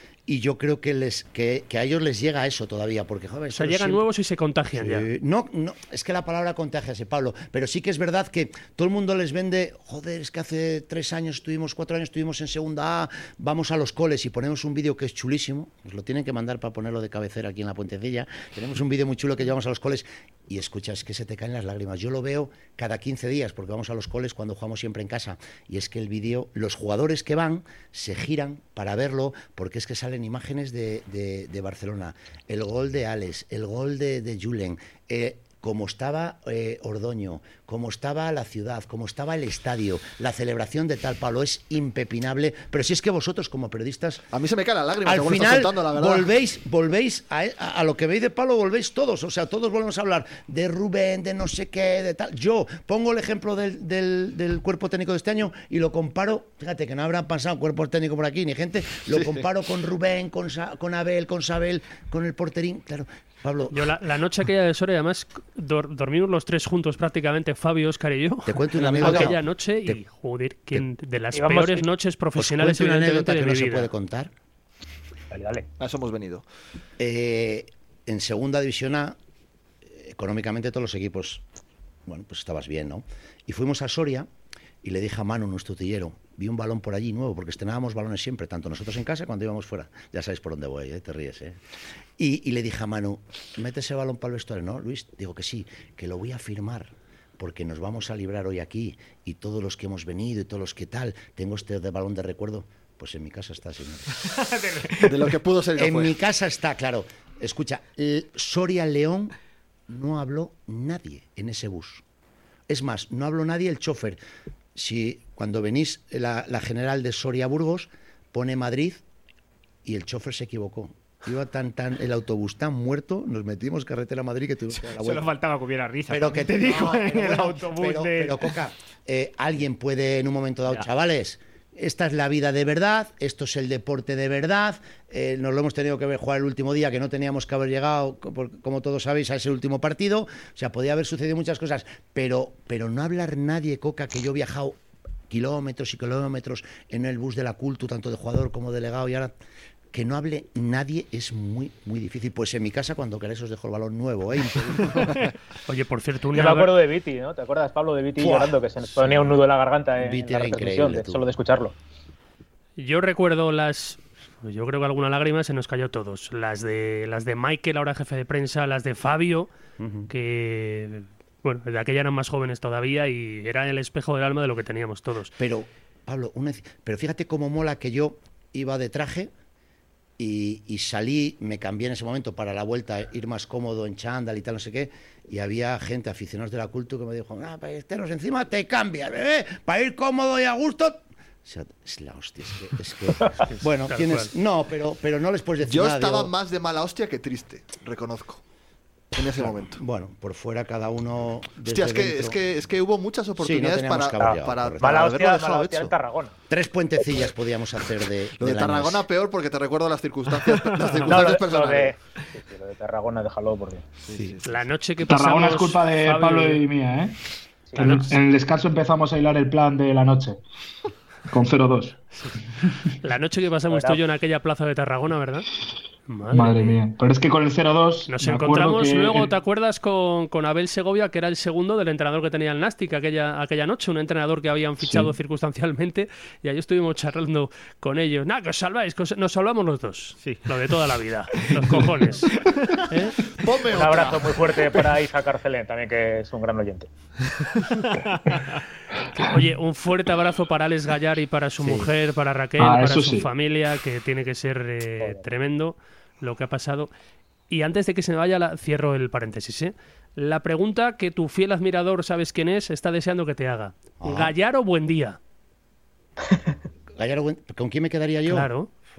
y yo creo que les que, que a ellos les llega eso todavía, porque joder, o sea, pero llegan siempre- nuevos y se contagian ya. Eh, no, no, es que la palabra contagia, sí, Pablo, pero sí que es verdad que todo el mundo les vende, joder, es que hace tres años estuvimos, cuatro años estuvimos en segunda A, vamos a los coles y ponemos un vídeo que es chulísimo, nos lo tienen que mandar para ponerlo de cabecera aquí en la puentecilla, tenemos un vídeo muy chulo que llevamos a los coles y escucha, es que se te caen las lágrimas, yo lo veo cada 15 días porque vamos a los coles cuando jugamos siempre en casa y es que el vídeo, los jugadores que van se giran para verlo porque es que salen imágenes de, de- de Barcelona, el gol de Alex, el gol de, de Julen, eh, como estaba eh, Ordoño, como estaba la ciudad, como estaba el estadio, la celebración de tal palo es impepinable. Pero si es que vosotros como periodistas... A mí se me cae la lágrima Al según estás final contando, la verdad. volvéis, volvéis a, a- a lo que veis de palo, volvéis todos. O sea, todos volvemos a hablar de Rubén, de no sé qué, de tal. Yo pongo el ejemplo del, del- del cuerpo técnico de este año y lo comparo. Fíjate que no habrán pasado cuerpos técnicos por aquí ni gente. Lo Sí. comparo con Rubén, con, Sa- con Abel, con Sabel, con el porterín. Claro, Pablo. Yo la, la noche aquella de Soria, además, dor- dormimos los tres juntos prácticamente, Fabio, Oscar y yo. Te cuento una La anécdota. Aquella noche y, Te- joder, quién- de las Y vamos, peores eh, noches os profesionales cuento una evidentemente, anécdota de que mi no se vida. puede contar. Dale, dale. A eso hemos venido. Eh, en segunda división A, eh, económicamente todos los equipos, bueno, pues estabas bien, ¿no? Y fuimos a Soria y le dije a Manu, nuestro tillero, vi un balón por allí nuevo, porque estrenábamos balones siempre, tanto nosotros en casa cuando íbamos fuera. Ya sabéis por dónde voy, ¿eh? te ríes, ¿eh? Y, y le dije a Manu, mete ese balón para el vestuario, ¿no, Luis? Digo que sí, que lo voy a firmar porque nos vamos a librar hoy aquí y todos los que hemos venido y todos los que tal, tengo este de balón de recuerdo, pues en mi casa está, señor. De lo que pudo ser. no En fue. mi casa está, claro. Escucha, L- Soria León no habló nadie en ese bus. Es más, no habló nadie el chofer. Si cuando venís, la, la general de Soria Burgos pone Madrid y el chofer se equivocó. Iba tan, tan, el autobús tan muerto, nos metimos carretera a Madrid que tuvimos que dar la Solo vuelta. faltaba que hubiera risa. Pero que te digo no, en pero el bueno, autobús pero- de... pero, Coca, eh, alguien puede en un momento dado, Ya. chavales, esta es la vida de verdad, esto es el deporte de verdad, eh, nos lo hemos tenido que ver jugar el último día, que no teníamos que haber llegado, co- por- como todos sabéis, a ese último partido. O sea, podía haber sucedido muchas cosas, pero, pero no hablar nadie, Coca, que yo he viajado kilómetros y kilómetros en el bus de la cultu, tanto de jugador como delegado, y ahora que no hable nadie es muy, muy difícil. Pues en mi casa, cuando queráis, os dejo el balón nuevo, ¿eh? Oye, por cierto, una- Yo me acuerdo de Viti, ¿no? ¿Te acuerdas, Pablo, de Viti Buah, llorando que se nos ponía un nudo en la garganta eh, en, Viti la era retransmisión, increíble, de- tú. solo de escucharlo? Yo recuerdo las. Yo creo que alguna lágrima se nos cayó a todos. Las de, las de Michael, ahora jefe de prensa, las de Fabio, que. Bueno, de aquella eran más jóvenes todavía y era el espejo del alma de lo que teníamos todos. Pero, Pablo, una- pero fíjate cómo mola que yo iba de traje y, y salí, me cambié en ese momento para la vuelta, ir más cómodo en chándal y tal, no sé qué, y había gente, aficionados de la cultura, que me dijo, ah, para esteros encima te cambias, bebé, para ir cómodo y a gusto. O sea, es la hostia, es que... es que- bueno, Tal tienes... cual. No, pero, pero no les puedes decir Yo nada, estaba digo, más de mala hostia que triste, reconozco. En ese momento. Bueno, por fuera cada uno... Hostia, desde es que, dentro. es, que, es que hubo muchas oportunidades teníamos para, que haber para, llegado, para correcto. Mala haberlo hostia, dejado mala hostia hecho. en Tarragona. Tres puentecillas podíamos hacer de... Lo de del año Tarragona peor porque te recuerdo las circunstancias, las No, lo, circunstancias lo de, personales. sí, sí, lo de Tarragona, déjalo por Dios. La noche que Tarragona pasamos, es culpa de Fabio- Pablo y mía, ¿eh? En, en el descanso empezamos a hilar el plan de la noche. Con 0-2. La noche que pasamos tú y yo en aquella plaza de Tarragona, ¿verdad? Madre, Madre mía. Pero es que con el Nos 0-2. me acuerdo encontramos que- luego, ¿te acuerdas? Con, con Abel Segovia, que era el segundo del entrenador que tenía el Nastic aquella, aquella noche, un entrenador que habían fichado circunstancialmente, y ahí estuvimos charlando con ellos. Nada, que os salváis, que os- nos salvamos los dos. Lo de toda la vida, los cojones. ¿Eh? Un abrazo muy fuerte para Isa Carcelén, también que es un gran oyente. Oye, un fuerte abrazo para Alex Gallar y para su Sí. mujer, para Raquel, Ah, para eso su sí. familia, que tiene que ser eh, tremendo lo que ha pasado. Y antes de que se me vaya, la- cierro el paréntesis. ¿eh? La pregunta que tu fiel admirador, sabes quién es, está deseando que te haga. Ah. ¿Gallar o buen día? Gallar o Buen- ¿Con quién me quedaría yo? Claro.